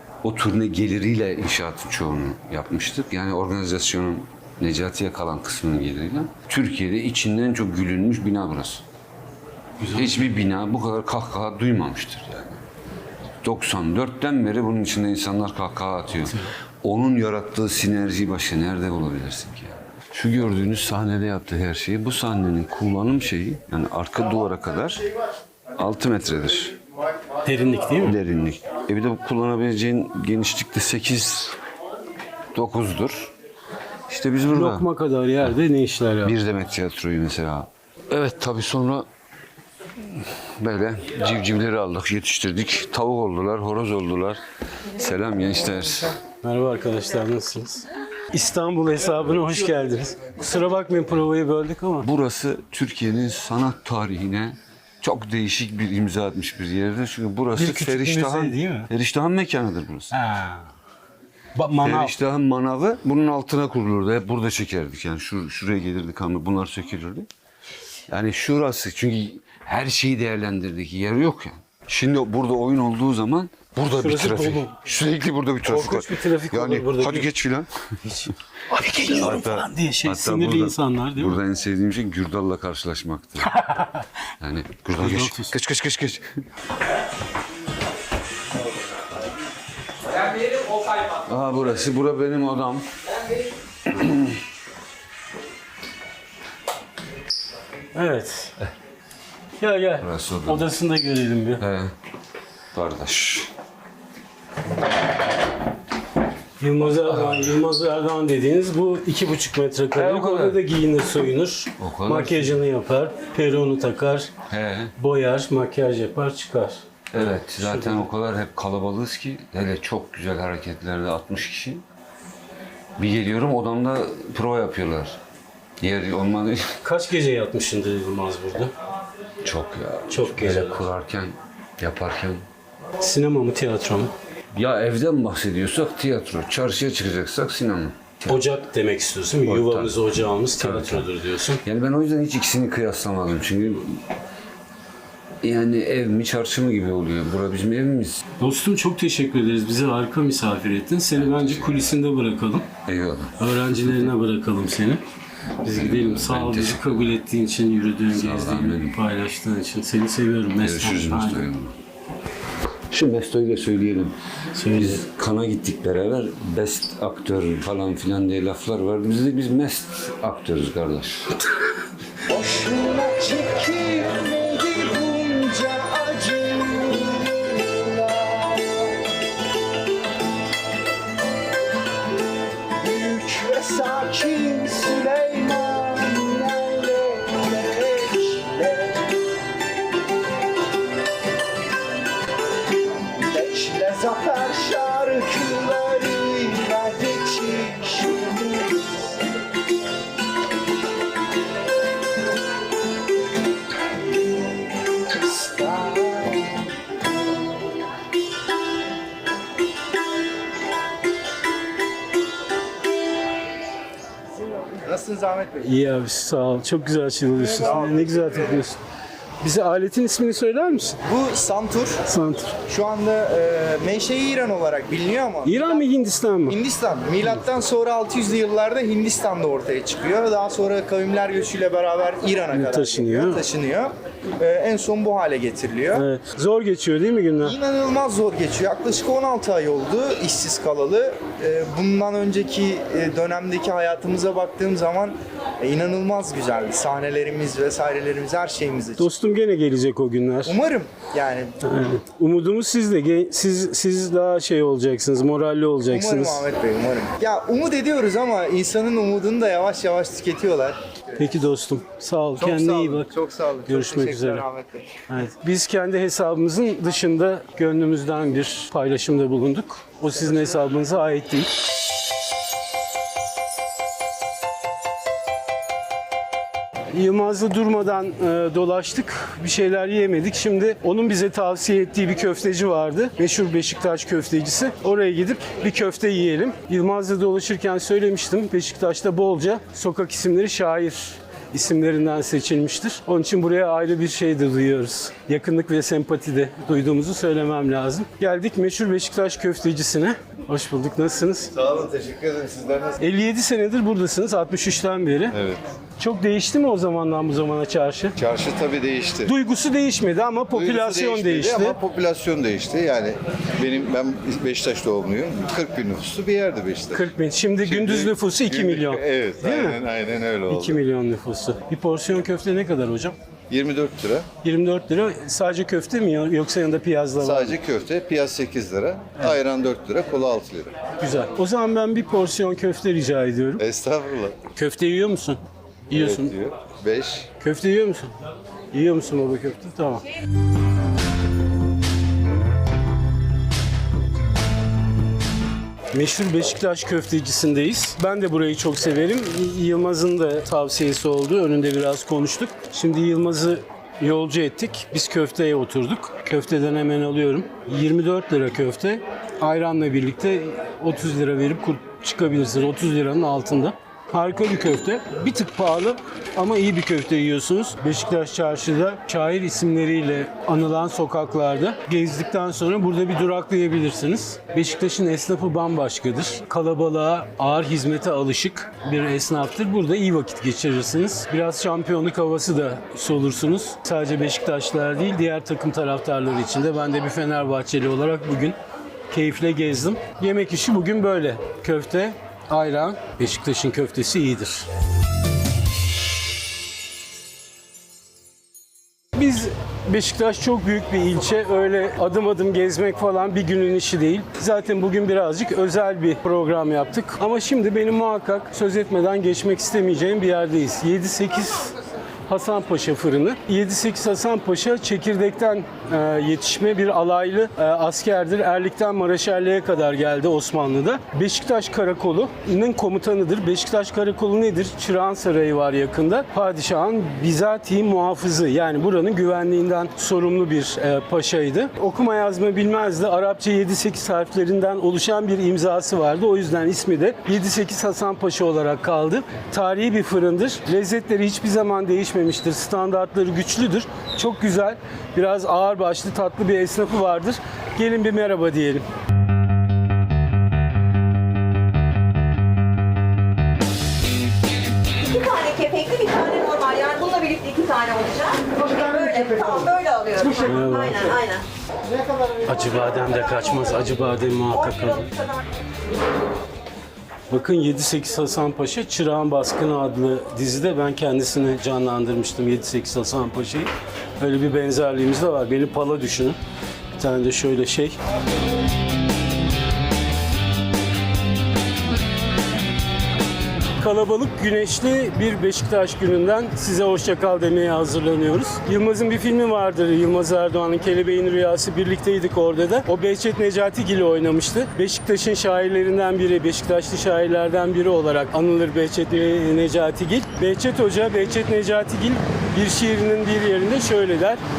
O turne geliriyle inşaatın çoğunu yapmıştık. Yani organizasyonun Necati'ye kalan kısmının geliriyle. Türkiye'de içinden çok gülünmüş bina burası. Hiçbir bina bu kadar kahkaha duymamıştır yani. 94'ten beri bunun içinde insanlar kahkaha atıyor. Onun yarattığı sinerjiyi başka nerede bulabilirsin ki? ya? Şu gördüğünüz sahnede yaptığı her şeyi, bu sahnenin kullanım şeyi, yani arka duvara kadar 6 metredir Derinlik değil mi? derinlik. E bir de kullanabileceğin genişlikte 8 9'dur. İşte biz burada Lokma kadar yerde ne işler yaptı? bir demet tiyatroyu mesela. Evet tabii sonra böyle civcivleri aldık, yetiştirdik. Tavuk oldular, horoz oldular. Selam gençler. Merhaba arkadaşlar nasılsınız? İstanbul hesabına hoş geldiniz. Kusura bakmayın provayı böldük ama. Burası Türkiye'nin sanat tarihine çok değişik bir imza atmış bir yerdir. Çünkü burası Bir küçük Feriştah'ın, müze değil mi? Feriştah'ın mekanıdır burası. Ha. Ba- manav. Feriştah'ın manavı bunun altına kurulurdu. Hep burada çekerdik. Yani şu, şuraya gelirdik kamera, bunlar sökülürdü. Yani şurası çünkü her şeyi değerlendirdik. Yer yok yani. Şimdi burada oyun olduğu zaman burada bir Şurası trafik. dolu. Sürekli burada bir trafik Korkunç var. bir trafik yani, olur burada. Hadi geç filan. Abi geliyorum falan diye şey sinirli burada- insanlar değil mi? Burada en sevdiğim şey Gürdal'la karşılaşmaktır. yani Gürdal geç. sus. Geç geç geç geç. Aa burası, bura benim odam. Evet. Gel gel. Burası odam. Odasını da görelim bir. He. Kardeş. Yılmaz Erdoğan, Yılmaz Erdoğan dediğiniz bu iki buçuk metrekare. Evet, o kadar. Orada da giyinir, soyunur. O kadar. Makyajını yapar, peruğunu takar, He. boyar, makyaj yapar, çıkar. Evet zaten o kadar hep kalabalığız ki hele çok güzel hareketlerde 60 kişi. Bir geliyorum odamda prova yapıyorlar. Yer olmadı. Kaç gece yatmışındır Yılmaz burada? çok ya. Çok Hele güzel. kurarken, yaparken. Sinema mı, tiyatro mu? Ya evden bahsediyorsak tiyatro, çarşıya çıkacaksak sinema. Ocak demek istiyorsun. O- Yuvamız, ocağımız Tabii, tiyatrodur diyorsun. Yani ben o yüzden hiç ikisini kıyaslamadım çünkü yani ev mi çarşı mı gibi oluyor. Bura bizim evimiz. Dostum çok teşekkür ederiz. Bizi harika misafir ettin. Seni bence kulisinde bırakalım. Eyvallah. Öğrencilerine bırakalım seni. Biz gidelim. Sağ ol bizi kabul ettiğin için, yürüdüğün, ol, gezdiğin, paylaştığın için. Seni seviyorum. Mesut. Görüşürüz Aynen. Mesto'yla. Şu Mesto'yu da söyleyelim. Söyle. Biz kana gittik beraber. Best aktör falan filan diye laflar vardı. Biz de biz mest aktörüz kardeş. Boşuna çekilmedi Nasılsınız Ahmet Bey? İyi abi sağ ol. Çok güzel çalıyorsun. Sağ ol. Ne güzel takıyorsun. Bize aletin ismini söyler misin? Bu Santur. Santur. Şu anda e, menşei İran olarak biliniyor ama İran mı Hindistan mı? Hindistan. Milattan sonra 600'lü yıllarda Hindistan'da ortaya çıkıyor. Daha sonra kavimler göçüyle beraber İran'a kadar Taşınıyor. taşınıyor. E, en son bu hale getiriliyor. Evet. Zor geçiyor değil mi günler? İnanılmaz zor geçiyor. Yaklaşık 16 ay oldu işsiz kalalı. Ee, Bundan önceki e, dönemdeki hayatımıza baktığım zaman e, inanılmaz güzeldi. Sahnelerimiz vesairelerimiz her şeyimiz. Dostum gene gelecek o günler. Umarım yani Aynen. Umudumuz sizde. Ge- Siz siz daha şey olacaksınız, moralli umarım olacaksınız. Ahmet Bey umarım. Ya umut ediyoruz ama insanın umudunu da yavaş yavaş tüketiyorlar. Peki dostum. Sağ ol. Çok Kendine sağ iyi bak. Çok sağ olun. Görüşmek Çok üzere. Ahmet Bey. Evet. Biz kendi hesabımızın dışında gönlümüzden bir paylaşımda bulunduk. O sizin hesabınıza ait değil. Yılmaz'la durmadan e, dolaştık. Bir şeyler yiyemedik. Şimdi onun bize tavsiye ettiği bir köfteci vardı. Meşhur Beşiktaş köftecisi. Oraya gidip bir köfte yiyelim. Yılmaz'la dolaşırken söylemiştim. Beşiktaş'ta bolca sokak isimleri şair isimlerinden seçilmiştir. Onun için buraya ayrı bir şey de duyuyoruz. Yakınlık ve sempati de duyduğumuzu söylemem lazım. Geldik meşhur Beşiktaş köftecisine. Hoş bulduk. Nasılsınız? Sağ olun, teşekkür ederim. Sizler nasıl? 57 senedir buradasınız. 63'ten beri. Evet. Çok değişti mi o zamandan bu zamana çarşı? Çarşı tabii değişti. Duygusu değişmedi ama Duygusu popülasyon değişmedi değişti. Ama popülasyon değişti. Yani benim ben Beşiktaş doğumluyum. 40 bin nüfuslu bir yerdi Beşiktaş. 40 bin. Şimdi, gündüz nüfusu 2 Şimdi- milyon. Evet, Değil aynen, mi? aynen öyle oldu. 2 milyon nüfusu. Bir porsiyon köfte ne kadar hocam? 24 lira. 24 lira. Sadece köfte mi yoksa yanında piyaz da var mı? Sadece köfte, piyaz 8 lira. Ayran 4 lira, kola 6 lira. Güzel. O zaman ben bir porsiyon köfte rica ediyorum. Estağfurullah. Köfte yiyor musun? Yiyorsun. Evet diyor. 5. Köfte yiyor musun? Yiyor musun baba köfte? Tamam. Meşhur Beşiktaş köftecisindeyiz. Ben de burayı çok severim. Yılmaz'ın da tavsiyesi oldu. Önünde biraz konuştuk. Şimdi Yılmaz'ı yolcu ettik. Biz köfteye oturduk. Köfteden hemen alıyorum. 24 lira köfte. Ayranla birlikte 30 lira verip çıkabilirsiniz. 30 liranın altında. Harika bir köfte. Bir tık pahalı ama iyi bir köfte yiyorsunuz. Beşiktaş Çarşı'da şair isimleriyle anılan sokaklarda gezdikten sonra burada bir duraklayabilirsiniz. Beşiktaş'ın esnafı bambaşkadır. Kalabalığa, ağır hizmete alışık bir esnaftır. Burada iyi vakit geçirirsiniz. Biraz şampiyonluk havası da solursunuz. Sadece Beşiktaşlılar değil, diğer takım taraftarları için de. Ben de bir Fenerbahçeli olarak bugün keyifle gezdim. Yemek işi bugün böyle. Köfte, ayran, Beşiktaş'ın köftesi iyidir. Biz Beşiktaş çok büyük bir ilçe. Öyle adım adım gezmek falan bir günün işi değil. Zaten bugün birazcık özel bir program yaptık. Ama şimdi benim muhakkak söz etmeden geçmek istemeyeceğim bir yerdeyiz. 7-8 Hasanpaşa fırını. 7-8 Hasanpaşa çekirdekten e, yetişme bir alaylı e, askerdir. Erlik'ten Maraşerli'ye kadar geldi Osmanlı'da. Beşiktaş Karakolu'nun komutanıdır. Beşiktaş Karakolu nedir? Çırağan Sarayı var yakında. Padişahın bizatihi muhafızı yani buranın güvenliğinden sorumlu bir e, paşaydı. Okuma yazma bilmezdi. Arapça 7-8 harflerinden oluşan bir imzası vardı. O yüzden ismi de 7-8 Hasan Paşa olarak kaldı. Tarihi bir fırındır. Lezzetleri hiçbir zaman değişmemiştir. Standartları güçlüdür. Çok güzel, biraz ağır başlı tatlı bir esnafı vardır. Gelin bir merhaba diyelim. İki tane kepekli, bir tane normal. Yani bununla birlikte iki tane olacak. Böyle, tamam böyle. Merhaba. Aynen, aynen. Acı badem de kaçmaz. Acı badem muhakkak alın. Bakın 7-8 Hasan Paşa Çırağan Baskını adlı dizide ben kendisini canlandırmıştım 7-8 Hasan Paşa'yı. Öyle bir benzerliğimiz de var. Beni pala düşünün. Bir tane de şöyle şey. Kalabalık, güneşli bir Beşiktaş gününden size hoşça kal demeye hazırlanıyoruz. Yılmaz'ın bir filmi vardır. Yılmaz Erdoğan'ın Kelebeğin Rüyası birlikteydik orada da. O Behçet Necatigil oynamıştı. Beşiktaş'ın şairlerinden biri, Beşiktaşlı şairlerden biri olarak anılır Behçet Necatigil. Behçet Hoca, Behçet Necatigil bir şiirinin bir yerinde şöyle der.